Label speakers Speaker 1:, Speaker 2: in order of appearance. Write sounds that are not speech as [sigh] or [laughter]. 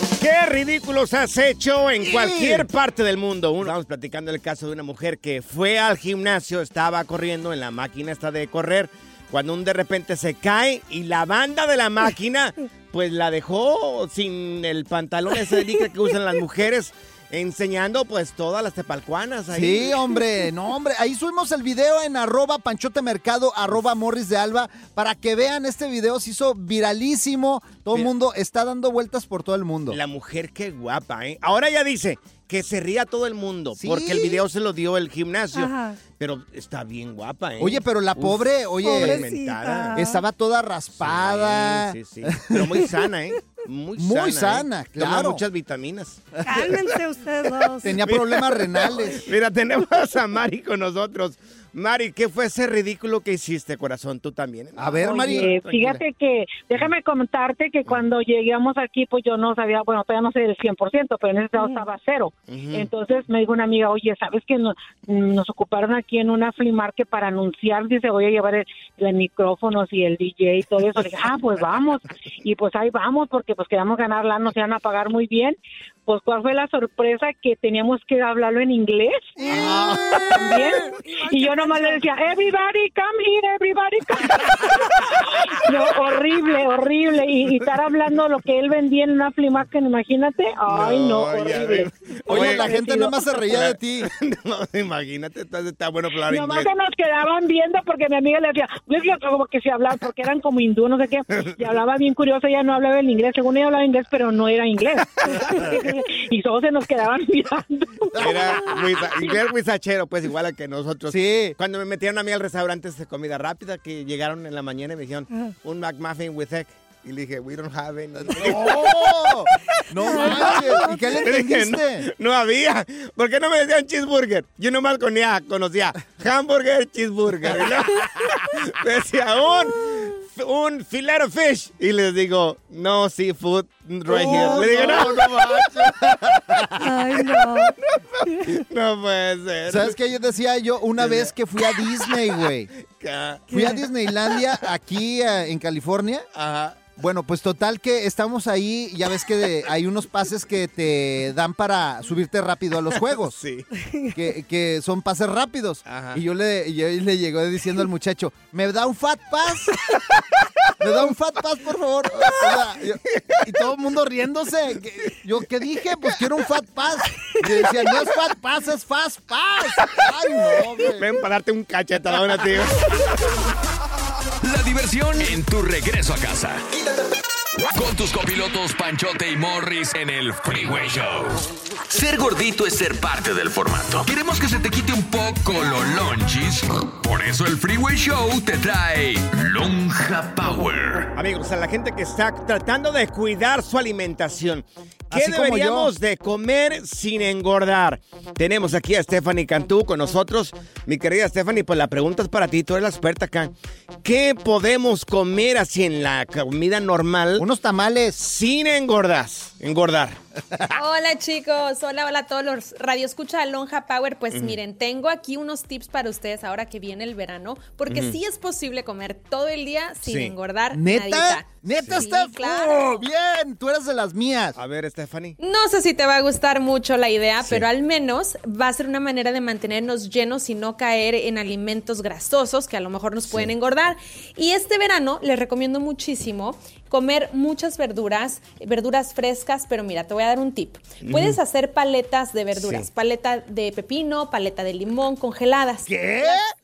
Speaker 1: ¿Qué ridículos has hecho en cualquier parte del mundo? Uno, Estamos platicando el caso de una mujer que fue al gimnasio, estaba corriendo en la máquina esta de correr, cuando un de repente se cae y la banda de la máquina, pues la dejó sin el pantalón ese de licra que usan las mujeres, enseñando pues todas las tepalcuanas ahí.
Speaker 2: Sí, hombre, no, hombre. Ahí subimos el video en arroba panchotemercado, arroba morris de alba, para que vean este video. Se hizo viralísimo. Todo el
Speaker 1: Mira.
Speaker 2: mundo está dando vueltas por todo el mundo.
Speaker 1: La mujer qué guapa, ¿eh? Ahora ya dice que se ría todo el mundo
Speaker 2: Sí.
Speaker 1: porque el video se lo dio el gimnasio.
Speaker 2: Ajá.
Speaker 1: Pero está bien guapa, ¿eh?
Speaker 2: Oye, pero la
Speaker 1: Uf,
Speaker 2: pobre, oye,
Speaker 1: experimentada.
Speaker 2: estaba toda raspada.
Speaker 1: Sí, sí, Pero muy sana, ¿eh? Muy,
Speaker 2: Muy sana,
Speaker 1: ¿eh? Toma
Speaker 2: claro.
Speaker 1: muchas vitaminas.
Speaker 3: Cálmense ustedes dos.
Speaker 2: [laughs] Tenía
Speaker 1: [laughs]
Speaker 2: problemas renales.
Speaker 1: Mira, tenemos a Mari con nosotros. Mari, ¿qué fue ese ridículo que hiciste, corazón? Tú también. ¿eh?
Speaker 2: A ver,
Speaker 4: Oye,
Speaker 2: Mari.
Speaker 4: Fíjate que, déjame contarte que cuando llegamos aquí, pues yo no sabía, bueno, todavía no sé del 100%, pero en ese estado estaba cero.
Speaker 5: Ujú.
Speaker 4: Entonces me dijo una amiga, oye, ¿sabes que no- mm, nos ocuparon aquí en una flea market para anunciar? Dice, voy a llevar el, los micrófonos y el DJ y todo eso. Le dije, ah, pues vamos. Y pues ahí vamos, porque pues queríamos ganar la, nos iban a pagar muy bien. Pues cuál fue la sorpresa que teníamos que hablarlo en inglés.
Speaker 2: Ah,
Speaker 1: Ah.
Speaker 4: También. Y yo nomás le decía, everybody come here, everybody come here. [laughs] No, horrible, horrible. Y, y estar hablando lo que él vendía en una flea market, imagínate. Ay, no, horrible. pues,
Speaker 2: Oye, la gente nomás se reía
Speaker 1: [laughs]
Speaker 2: de ti.
Speaker 1: imagínate, entonces está bueno hablar
Speaker 4: Nomás
Speaker 1: inglés.
Speaker 4: se nos quedaban viendo porque mi amiga le decía, "Luis", yo como que se hablaba, porque eran como hindú, no sé qué, y hablaba bien curioso, ella no hablaba el inglés, según ella hablaba inglés, pero no era inglés. [laughs] y todos se nos quedaban [laughs] mirando.
Speaker 1: Era guisa- inglés guisachero, pues igual a que nosotros. Sí. Cuando me metieron a mí al restaurante de comida rápida, que llegaron en la mañana y me dijeron, un McMuffin with egg. Y le dije, we don't have any.
Speaker 2: ¡No! ¡No manches! ¿Y qué le
Speaker 1: Le dije, "No,
Speaker 2: entendiste?
Speaker 1: no, había. ¿Por qué no me decían cheeseburger? Yo nomás conía- conocía hamburger, cheeseburger. ¿no? me [laughs] decía un, un filero fish. Y les digo, no seafood right here. Le digo, no.
Speaker 2: Oh, no
Speaker 3: Ay, no.
Speaker 1: No puede ser.
Speaker 2: ¿Sabes qué? Yo decía yo una vez que fui a Disney, güey.
Speaker 1: Ah,
Speaker 2: Fui a Disneylandia aquí eh, en California. Bueno, pues total que estamos ahí, ya ves que de- hay unos pases que te dan para subirte rápido a los juegos.
Speaker 1: [laughs] Sí.
Speaker 2: Que, que son pases rápidos. Y yo le, yo le llegó diciendo al muchacho, ¿me da un fat pass? ¿Me da un fat pass, por favor? O sea, yo- y todo el mundo riéndose. ¿Qué- ¿Yo qué dije? Pues quiero un fat pass. Y decía, no es fat pass, es fast pass. Ay, no, güey.
Speaker 1: Ven para darte un cachetadón a ti.
Speaker 6: La diversión en tu regreso a casa. Con tus copilotos Panchote y Morris en el Freeway Show. Ser gordito es ser parte del formato. Queremos que se te quite un poco los lonchis. Por eso el Freeway Show te trae Lonja Power.
Speaker 1: Amigos, a la gente que está tratando de cuidar su alimentación, ¿qué
Speaker 2: Así como
Speaker 1: deberíamos de comer sin engordar? Tenemos aquí a Stephanie Cantú con nosotros. Mi querida Stephanie, pues la pregunta es para ti, tú eres la experta acá. ¿Qué podemos comer así en la comida normal?
Speaker 2: Unos tamales.
Speaker 1: Sin engordar. Engordar.
Speaker 7: Hola chicos, hola, hola a todos los Radio Escucha Lonja Power. Pues
Speaker 1: Ujú.
Speaker 7: miren, tengo aquí unos tips para ustedes ahora que viene el verano, porque
Speaker 2: Ujú.
Speaker 7: sí es posible comer todo el día sin
Speaker 2: Sí.
Speaker 7: engordar.
Speaker 2: ¿Neta?
Speaker 7: nadita.
Speaker 2: ¿Neta,
Speaker 7: Sí,
Speaker 2: Steph?
Speaker 7: claro.
Speaker 2: Oh, bien, tú eres de las mías.
Speaker 1: A ver, Stephanie.
Speaker 7: No sé si te va a gustar mucho la idea,
Speaker 2: Sí.
Speaker 7: pero al menos va a ser una manera de mantenernos llenos y no caer en alimentos grasosos que a lo mejor nos pueden engordar. Y este verano les recomiendo muchísimo comer muchas verduras, verduras frescas, pero mira, te voy a dar un tip. Puedes
Speaker 8: Mm.
Speaker 7: hacer paletas de verduras,
Speaker 8: Sí.
Speaker 7: paleta de pepino, paleta de limón congeladas.
Speaker 1: ¿Qué?